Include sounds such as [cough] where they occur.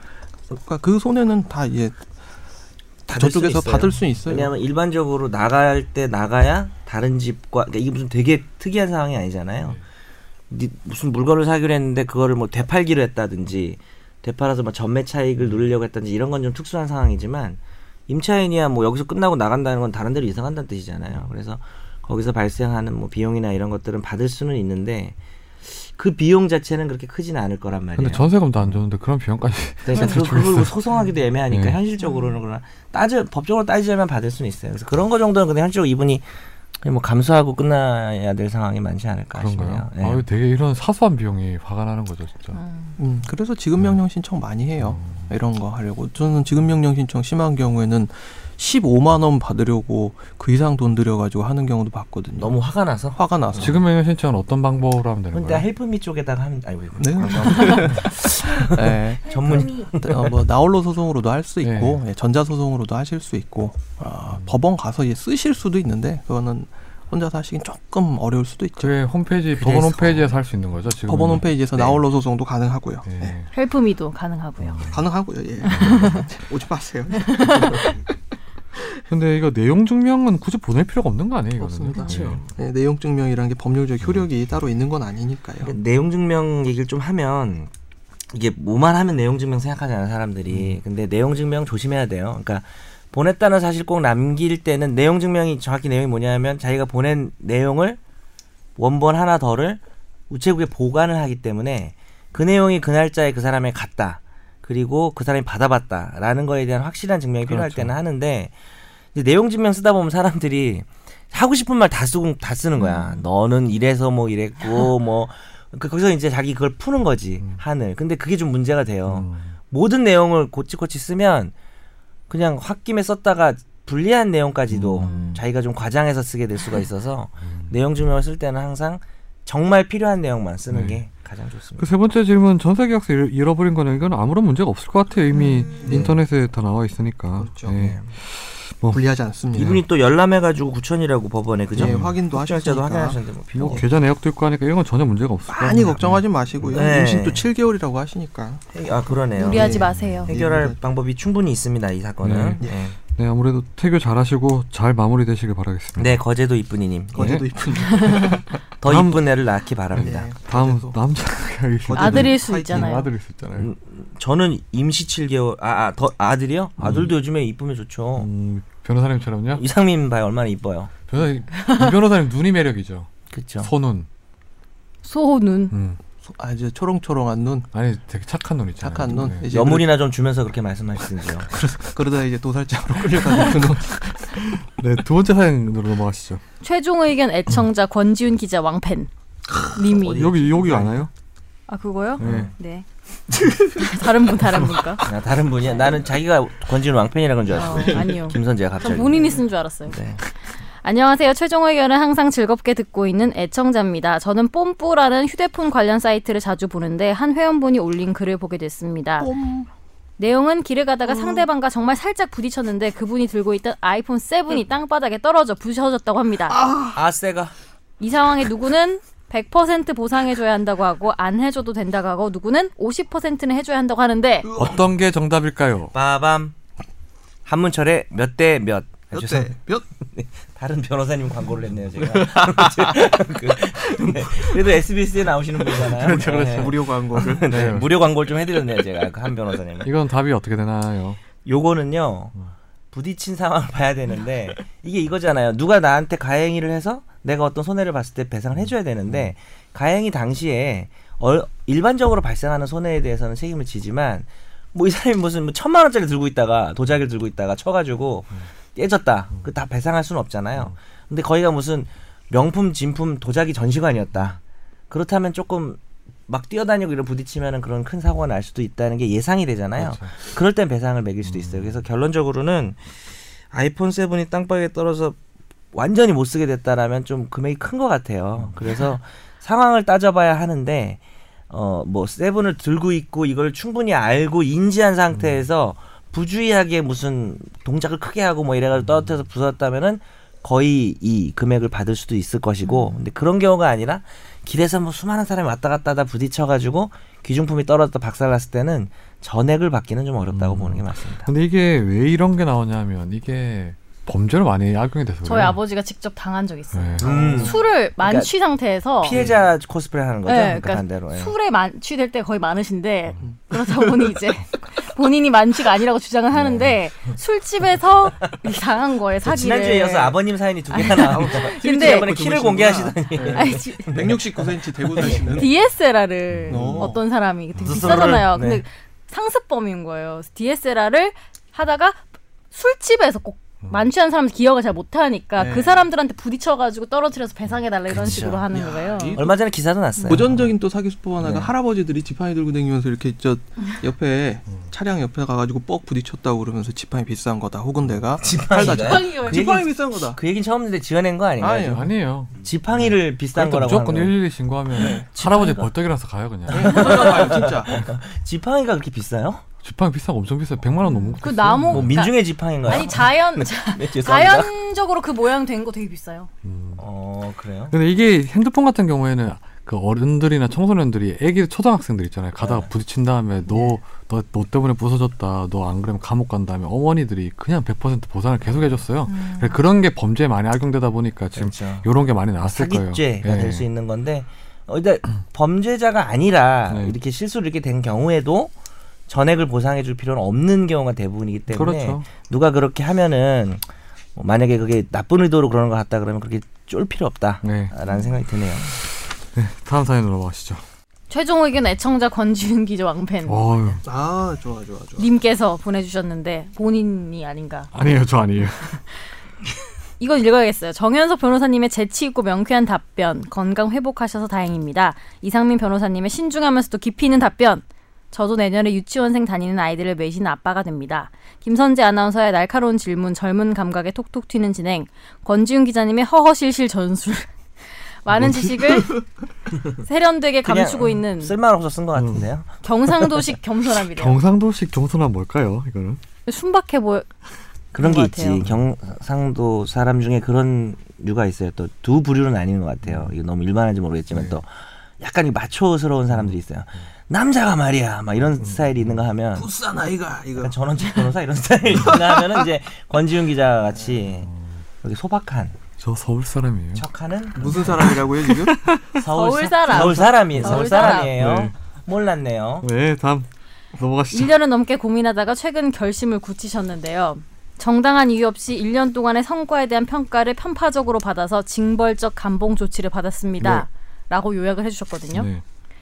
그러니까 그 손해는 다 이제 받을 수 저쪽에서 있어요. 받을 수 있어요. 왜냐하면 일반적으로 나갈 때 나가야 다른 집과 그러니까 이게 무슨 되게 특이한 상황이 아니잖아요. 니- 무슨 물건을 사기로 했는데 그거를 뭐 되팔기로 했다든지 되팔아서 막 전매 차익을 누리려고 했다든지 이런 건 좀 특수한 상황이지만 임차인이야 뭐 여기서 끝나고 나간다는 건 다른 데로 이사 간다는 뜻이잖아요. 그래서 거기서 발생하는 뭐 비용이나 이런 것들은 받을 수는 있는데 그 비용 자체는 그렇게 크진 않을 거란 말이에요. 근데 전세금도 안 줬는데 그런 비용까지 [laughs] 그러니까 그, 그렇죠. 그걸 소송하기도 애매하니까 네. 현실적으로는 그러나 따져 법적으로 따지자면 받을 수는 있어요. 그래서 그런 거 정도는 근데 현실적으로 이분이 그냥 뭐 감수하고 끝나야 될 상황이 많지 않을까 싶네요. 예. 그런가요? 아유 되게 이런 사소한 비용이 화가 나는 거죠 진짜. 음, 그래서 지급명령 신청 많이 해요. 이런 거 하려고. 저는 지급명령 신청 심한 경우에는 15만 원 받으려고 그 이상 돈 들여가지고 하는 경우도 봤거든요. 너무 화가 나서. 화가 나서. 지금 명령 신청은 어떤 방법으로 하면 되는 근데 거예요? 헬프미 쪽에다가 하면 아이고 이거 네. [laughs] [laughs] 예. 전문 어, 뭐 나홀로 소송으로도 할 수 예. 있고 예, 전자 소송으로도 하실 수 있고 아, 법원 가서 예, 쓰실 수도 있는데 그거는 혼자서 하시긴 조금 어려울 수도 있죠. 그게 홈페이지 법원 그래서- 홈페이지에서 할 수 있는 거죠 지금? 법원 홈페이지에서 네. 나홀로 소송도 가능하고요. 예. 예. 헬프미도 가능하고요. 가능하고요. 예. 오지 마세요. 근데 이거 내용 증명은 굳이 보낼 필요가 없는 거 아니에요? 이거는? 없습니다. 예. 예, 내용 증명이란 게 법률적 효력이 따로 있는 건 아니니까요. 내용 증명 얘기를 좀 하면 이게 뭐만 하면 내용 증명 생각하잖아요 사람들이 음. 근데 내용 증명 조심해야 돼요 그러니까 보냈다는 사실 꼭 남길 때는 내용 증명이 정확히 내용이 뭐냐면 자기가 보낸 내용을 원본 하나 더를 우체국에 보관을 하기 때문에 그 내용이 그 날짜에 그 사람의 같다 그리고 그 사람이 받아봤다라는 거에 대한 확실한 증명이 필요할 그렇죠. 때는 하는데 이제 내용 증명 쓰다 보면 사람들이 하고 싶은 말 다 쓰고 다 쓰는 거야. 너는 이래서 뭐 이랬고 뭐 그, 거기서 이제 자기 그걸 푸는 거지 한을. 근데 그게 좀 문제가 돼요. 어. 음. 모든 내용을 고치고치 쓰면 그냥 홧김에 썼다가 불리한 내용까지도 음. 자기가 좀 과장해서 쓰게 될 수가 [laughs] 있어서 내용 증명을 쓸 때는 항상 정말 필요한 내용만 쓰는 네. 게 가장 좋습니다. 그 세 번째 질문 전세 계약서 잃- 잃어버린 거는 이건 아무런 문제가 없을 것 같아요 이미 인터넷에 다 나와 있으니까. 음, 네. 그렇죠. 예. 불리하지 않습니다. 그 네. 이분이 또 열람해가지고 구천이라고 법원에 그죠? 음. 예, 확인도 확정일자도 하셨으니까. 네, 확인하셨는데 뭐 필요 뭐 계좌 내역도 있고 하니까 이건 전혀 문제가 없을 것 같아요. 네. 많이 걱정하지 마시고요. 네. 임신 또 7개월이라고 하시니까. 아 그러네요. 무리하지 예. 마세요. 해결할 네. 방법이 충분히 있습니다 이 사건은. 네. 예. 네 아무래도 태교 잘하시고 잘 마무리 되시길 바라겠습니다. 네 거제도 이쁜이님 거제도 이쁜. 더 다음- 이쁜 애를 낳기 바랍니다. 예, 다음 거제도. 남자 아들일 수 파이팅. 있잖아요. 아들 있을 잖아요. 음, 저는 임시 7개월 아더 아들이요? 아들도 요즘에 이쁘면 좋죠. 음, 변호사님처럼요? 이상민 봐요 얼마나 이뻐요. 변호사님, 이 변호사님 눈이 매력이죠. 그렇죠. 소눈. 소눈. 음. 아주 초롱초롱한 눈. 아니 되게 착한 눈이잖아요. 착한 눈. 네. 이제 여물이나 좀 주면서 그렇게 말씀하시는지요. 그러- 그러다 이제 도살장으로 [laughs] 끌려가는 그 눈. 네, 두 번째 사연으로 넘어가시죠. 최종 의견 애청자 권지훈 기자 왕팬 님이 여기 여기 안 와요? 아 그거요? 네. 네. [laughs] 다른 분 다른 분가? 나 다른 분이야. 나는 자기가 권지훈 왕팬이라는 줄 [laughs] 알았어. 어, 아니요. 김선재가 전 갑자기. 본인이 쓴 줄 알았어요. 네. 안녕하세요. 최종 의견을 항상 즐겁게 듣고 있는 애청자입니다. 저는 뽐뿌라는 휴대폰 관련 사이트를 자주 보는데 한 회원분이 올린 글을 보게 됐습니다. 내용은 길을 가다가 상대방과 정말 살짝 부딪혔는데 그분이 들고 있던 아이폰 7이 땅바닥에 떨어져 부셔졌다고 합니다. 아세가 이 상황에 누구는 100% 보상해줘야 한다고 하고 안 해줘도 된다고 하고 누구는 50%는 해줘야 한다고 하는데 어떤 게 정답일까요? 빠밤 한문철의 몇 대 몇. 아, 몇 [laughs] 죄송합니다. 대? [laughs] 네, 네, 몇? 다른 변호사님 광고를 했네요 제가. [laughs] 그, 네. 그래도 SBS에 나오시는 분이잖아요. 그렇죠, 네. 무료 [laughs] 광고를. 네, 무료 광고를 좀 해드렸네요 음. 제가 그한 변호사님. 이건 답이 어떻게 되나요? 요거는요 부딪힌 상황을 봐야 되는데 이게 이거잖아요. 누가 나한테 가행위를 해서 내가 어떤 손해를 봤을 때 배상을 해줘야 되는데 가행위 당시에 얼- 일반적으로 발생하는 손해에 대해서는 책임을 지지만 뭐 이 사람이 무슨 뭐 천만 원짜리 들고 있다가 도자기를 들고 있다가 쳐가지고 깨졌다. 그 다 배상할 수는 없잖아요. 근데 거기가 무슨 명품 진품 도자기 전시관이었다. 그렇다면 조금 막 뛰어다니고 이런 부딪히면은 그런 큰 사고가 날 수도 있다는 게 예상이 되잖아요. 그럴땐 배상을 매길 수도 있어요. 그래서 결론적으로는 아이폰 7이 땅바닥에 떨어져 완전히 못 쓰게 됐다라면 좀 금액이 큰 것 같아요. 그래서 상황을 따져봐야 하는데 어뭐 세븐을 들고 있고 이걸 충분히 알고 인지한 상태에서 부주의하게 무슨 동작을 크게 하고 뭐 이래가지고 떨어뜨려서 부쉈다면은 거의 이 금액을 받을 수도 있을 것이고 근데 그런 경우가 아니라 길에서 뭐 수많은 사람이 왔다 갔다 하다 부딪혀가지고 귀중품이 떨어졌다 박살났을 때는 전액을 받기는 좀 어렵다고 보는 게 맞습니다. 근데 이게 왜 이런 게 나오냐면 이게 범죄를 많이 악용이 돼서 저희 그래요. 아버지가 직접 당한 적 있어요. 네. 음. 술을 만취 상태에서 피해자 코스프레 하는 거죠. 어. 네, 그러니까, 그러니까 반대로. 예. 음. 술에 만취될 때 거의 많으신데 그렇다 [laughs] 보니 이제 본인이 만취가 아니라고 주장을 하는데 술집에서 당한 거예요 네. 저 사기를. 지난주에 이어서 아버님 사연이 두 개가 나옵니다. 근데- 지난번에 키를 공개하시더니 네. 아니, 지- 169cm 네. 대고 다니는 DSLR을 어. 어떤 사람이 되게 스스로를- 비싸잖아요. 근데 네. 상습범인 거예요. DSLR을 하다가 술집에서 꼭 음. 만취한 사람 기억을 잘 못하니까 네. 그 사람들한테 부딪혀가지고 떨어뜨려서 배상해달라 이런 그쵸. 식으로 하는 야, 거예요. [laughs] 이- 얼마 전에 기사도 났어요. 고전적인 또 사기 수법 하나가 네. 할아버지들이 지팡이 들고 다니면서 이렇게 저 옆에 음. 차량 옆에 가가지고 뻑 부딪혔다고 그러면서 지팡이 비싼 거다 혹은 내가 팔다 지팡이가요? 자- 그 지팡이 얘기- 비싼 거다 그 얘긴 처음 듣는데 지어낸 거 아닌가요? 아니에요. 아니에요. 지팡이를 비싼 그러니까 거라고 무조건 하는 거예요. 112 신고하면 할아버지 지팡이가. 벌떡이라서 가요 그냥. 아, 진짜 지팡이가 그렇게 비싸요? 지팡이 비싼 거 엄청 비싸요. 100만 원 넘는 거. 그 나무 뭐 그러니까- 민중의 지팡인가요? 아니 자연 자, 네, 죄송합니다. 자연적으로 그 모양 된 거 되게 비싸요. 어 그래요? 근데 이게 핸드폰 같은 경우에는 그 어른들이나 청소년들이 애기 초등학생들 있잖아요. 네. 가다가 부딪힌 다음에 너 너 너 때문에 부서졌다. 너 안 그러면 감옥 간다며 어머니들이 그냥 100% 보상을 계속 해줬어요. 음. 그래서 그런 게 범죄에 많이 악용되다 보니까 지금 그렇죠. 요런 게 많이 나왔을 거예요. 사기죄가 예. 될 수 있는 건데 어, 일단 범죄자가 아니라 네. 이렇게 실수로 이렇게 된 경우에도 전액을 보상해줄 필요는 없는 경우가 대부분이기 때문에 그렇죠. 누가 그렇게 하면은 뭐 만약에 그게 나쁜 의도로 그러는 것 같다 그러면 그렇게 쫄 필요 네. 없다라는 생각이 드네요. 다음 사연으로 가시죠. 최종 의견 애청자 권지윤 기자 음. 왕팬 어휴. 아 좋아 좋아 좋아 님께서 보내주셨는데 본인이 아닌가. 아니에요, 저 아니에요. 이건 읽어야겠어요. 정현석 변호사님의 재치 있고 명쾌한 답변, 건강 회복하셔서 다행입니다. 이상민 변호사님의 신중하면서도 깊이 있는 답변. 저도 내년에 유치원생 다니는 아이들을 매신 아빠가 됩니다. 김선재 아나운서의 날카로운 질문, 젊은 감각에 톡톡 튀는 진행, 권지훈 기자님의 허허실실 전술. [laughs] 많은 지식을 세련되게 그냥 감추고 있는 쓸만없어 쓴 것 같은데요. 경상도식 네. 겸손함이래요. 경상도식 경선은 뭘까요? 이거는 순박해 보여. 그런 게 그런 것 있지. 경상도 사람 중에 그런 류가 있어요. 또 두 부류로 나뉘는 것 같아요. 이거 너무 일반한지 모르겠지만 또 약간 이 마초스러운 사람들이 있어요. 남자가 말이야, 막 이런 스타일이 있는가 하면 부싼 아이가 이거 약간 전원직 변호사 이런 스타일이 있는가 하면은 이제 권지윤 기자 같이 이렇게 소박한 저 서울 음. 사람이에요. 척하는 무슨 사람이라고요 지금 서울 사람. 서울 사람이 네. 서울 서울 사람이에요. 사람. 몰랐네요. 네, 다음 넘어가시죠. 1년을 넘게 고민하다가 최근 결심을 굳히셨는데요. 정당한 이유 없이 1년 동안의 성과에 대한 평가를 편파적으로 받아서 징벌적 감봉 조치를 받았습니다. 라고 요약을 해주셨거든요. 네.